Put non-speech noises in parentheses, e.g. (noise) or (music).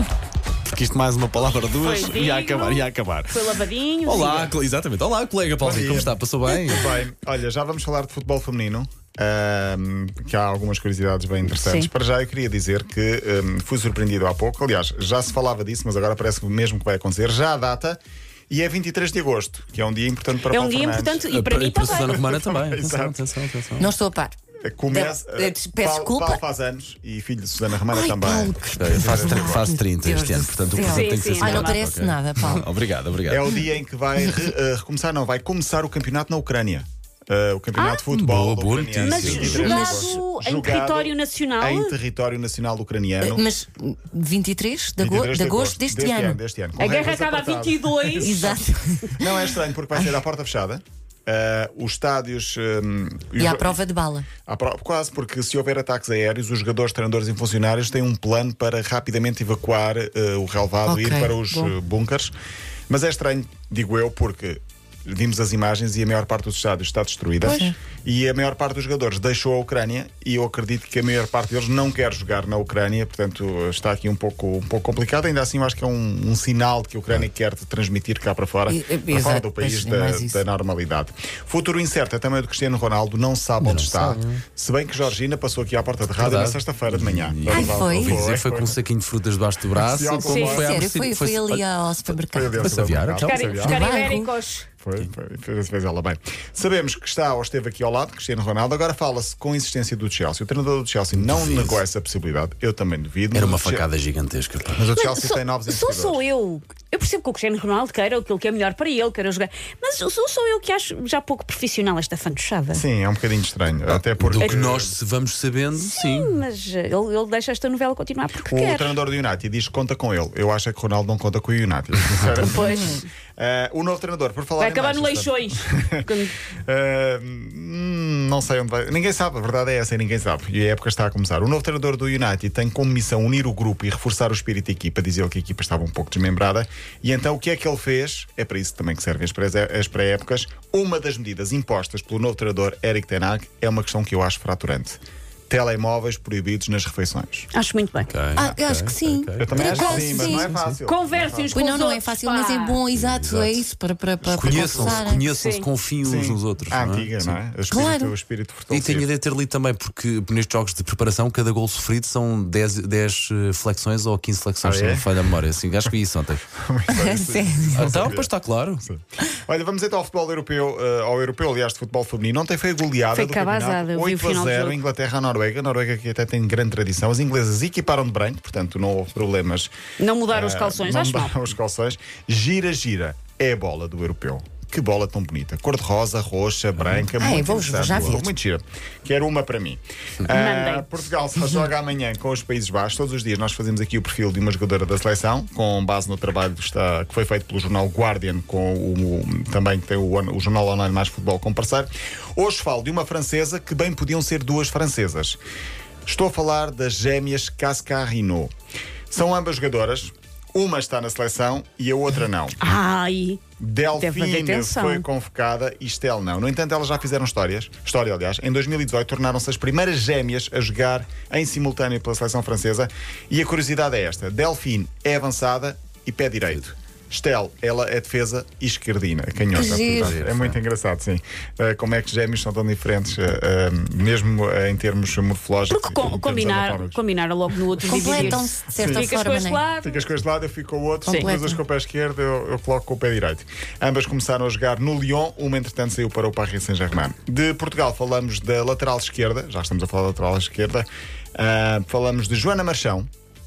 Porque isto mais uma palavra duas Foi ia digno. acabar, ia acabar. foi lavadinho. Olá, co- exatamente. Olá, colega Paulo Bom Rico, como dia. está? Passou bem? Bem, olha, já vamos falar de futebol feminino. ahm, que há algumas curiosidades bem interessantes. Sim. Para já, eu queria dizer que ahm, fui surpreendido há pouco. Aliás, já se falava disso, mas agora parece que mesmo que vai acontecer. Já a data, e é 23 de agosto, que é um dia importante para É Paulo um dia Fernandes. importante e para mim Susana também. Romana também. (laughs) Atenção, Exato. atenção, atenção. Não estou a par. Começa, Não, eu te peço Paulo- desculpa. Paulo faz anos e filho de Susana Romana Ai, também. Paulo, que- Eh, Faz, tre- faz 30 Deus este ano, do portanto o céu. presente tem que Sim, ser sim. Ai, Ah, não Sim. simbólico, parece ok? nada, Paulo. (laughs) Obrigado, obrigado. É o dia em que vai re- eh, recomeçar, não, vai começar o campeonato na Ucrânia. Eh, o campeonato de futebol. Ah, boa, boa ucraniano. Mas notícia. Sim, sim. 23 de agosto. jogado em Jogado território nacional. Em território nacional ucraniano. Eh, Mas 23 de, ago- 23 de agosto deste, ano. deste ano. Com A guerra regras acaba a apertadas. 22. Exato. Não é estranho, porque vai ser à porta fechada. Eh, os estádios. hum, E os- à prova de bala. à pro- Quase, porque se houver ataques aéreos, os jogadores, treinadores e funcionários têm um plano para rapidamente evacuar eh, o relevado e Ok, ir para os bom. eh, bunkers. Mas é estranho, digo eu, porque vimos as imagens e a maior parte dos estádios está destruída. E a maior parte dos jogadores deixou a Ucrânia e eu acredito que a maior parte deles não quer jogar na Ucrânia, portanto está aqui um pouco, um pouco complicado. Ainda assim, eu acho que é um, um sinal de que a Ucrânia quer transmitir cá para fora, E- e- para fora exato, do país pois, é da, mais isso. da normalidade. Futuro incerto é também o de Cristiano Ronaldo, não sabe onde está. Se bem que Georgina passou aqui à porta de rádio é? Verdade. na sexta-feira de manhã. E- Ai, foi? Ouvi dizer, foi com um saquinho de frutas debaixo do braço. Sim, e como sim. à Sério, mercê- foi, foi ali ao supermercado. Foi a Foi Saviar, Foi então. a Buscar, Saviar. buscar No banco. ibéricos. Foi, foi, fez, fez ela bem. Sabemos que está ou esteve aqui ao lado, Cristiano Ronaldo. Agora fala-se com insistência do Chelsea. O treinador do Chelsea não negou essa possibilidade. Eu também duvido. Era mas uma o Chelsea- facada gigantesca. pá. Mas o Mas Chelsea sou- tem novos sou, investidores. sou eu. Eu percebo que o Cristiano Ronaldo queira aquilo que é melhor para ele, queira jogar. Mas sou, sou eu que acho já pouco profissional esta fantochada. Sim, é um bocadinho estranho. Até Ah, Do porque que nós se vamos sabendo, sim. Mas eh, ele, ele deixa esta novela continuar porque o quer. treinador do United diz que conta com ele. Eu acho é que Ronaldo não conta com o United. sinceramente. (laughs) Pois. Eh, o novo treinador, por falar Vai em acabar no Manchester. (laughs) Leixões. Quando- Uh, hum, não sei onde vai. Ninguém sabe, a verdade é essa, ninguém sabe. E a época está a começar. O novo treinador do United tem como missão unir o grupo e reforçar o espírito da equipa. Diz ele que a equipa estava um pouco desmembrada. E então o que é que ele fez? É para isso também que servem as pré- as pré-épocas. Uma das medidas impostas pelo novo treinador Eric Tenag é uma questão que eu acho fraturante: telemóveis proibidos nas refeições. Acho muito bem. Ah, acho que sim. Eu também Para acho que qual sim, mas não é sim? fácil. Conversem Pois os com não, os não é outros, fácil, pá. mas é bom, exato, é isso, para, para, para, para Conheçam-se, conversarem. conheçam-se, Sim. confiem uns nos outros. À não é? antiga, não é? O espírito, Claro. o espírito E tenho a fortalecido. ideia de ter lido também, porque nestes jogos de preparação, cada gol sofrido são 10, 10 eh, flexões ou 15 flexões, Ah, se não é? me falha a memória. Assim, acho que vi isso (laughs) ontem. (laughs) Sim. então, pois está claro. Olha, vamos então ao futebol europeu, eh, ao europeu, aliás, de futebol feminino. Ontem foi a goleada Foi do campeonato. cabazada, eu vi o 8 final a do 0, jogo. Inglaterra à Noruega. A Noruega que até tem grande tradição. As inglesas equiparam de branco, portanto não houve problemas. Não mudaram os eh, calções, não acho mal. mudaram os calções. Gira, gira. É a bola do europeu. Que bola tão bonita. Cor de rosa, roxa, branca. Ah, é, Ai, muito vou- interessante. já vi. Muito gira. Quero uma para mim. Mandem. Ah, Portugal só joga amanhã com os Países Baixos. Todos os dias nós fazemos aqui o perfil de uma jogadora da seleção, com base no trabalho que, está- que foi feito pelo jornal Guardian, com o, o- também que tem o, on- o jornal online mais futebol como parceiro. Hoje falo de uma francesa que bem podiam ser duas francesas. Estou a falar das gêmeas Cascarino. São ambas jogadoras. Uma está na seleção e a outra não. Ai. Deve haver Delfina tensão. foi convocada e Estel não. No entanto, elas já fizeram histórias, história, aliás. Em 2018, tornaram-se as primeiras gêmeas a jogar em simultâneo pela seleção francesa. E a curiosidade é esta: Delfine é avançada e pé direito. Estel, ela é defesa e esquerdina, canhota. Que giro. portanto, É muito engraçado, sim. Eh, como é que os gêmeos são tão diferentes, eh, eh, mesmo eh, em termos morfológicos? Porque e com- em termos combinar, anatómicos. combinaram logo no outro vídeo. Completam-se, de certa Ficas com forma, este não é? lado. Ficas com este lado, eu fico com o outro. Sim. Sim. Cruzas com o pé esquerdo, eu, eu coloco com o pé direito. Ambas começaram a jogar no Lyon, uma entretanto saiu para o Paris Saint-Germain. De Portugal falamos da lateral esquerda, já estamos a falar da lateral esquerda. ah, falamos de Joana Marchão,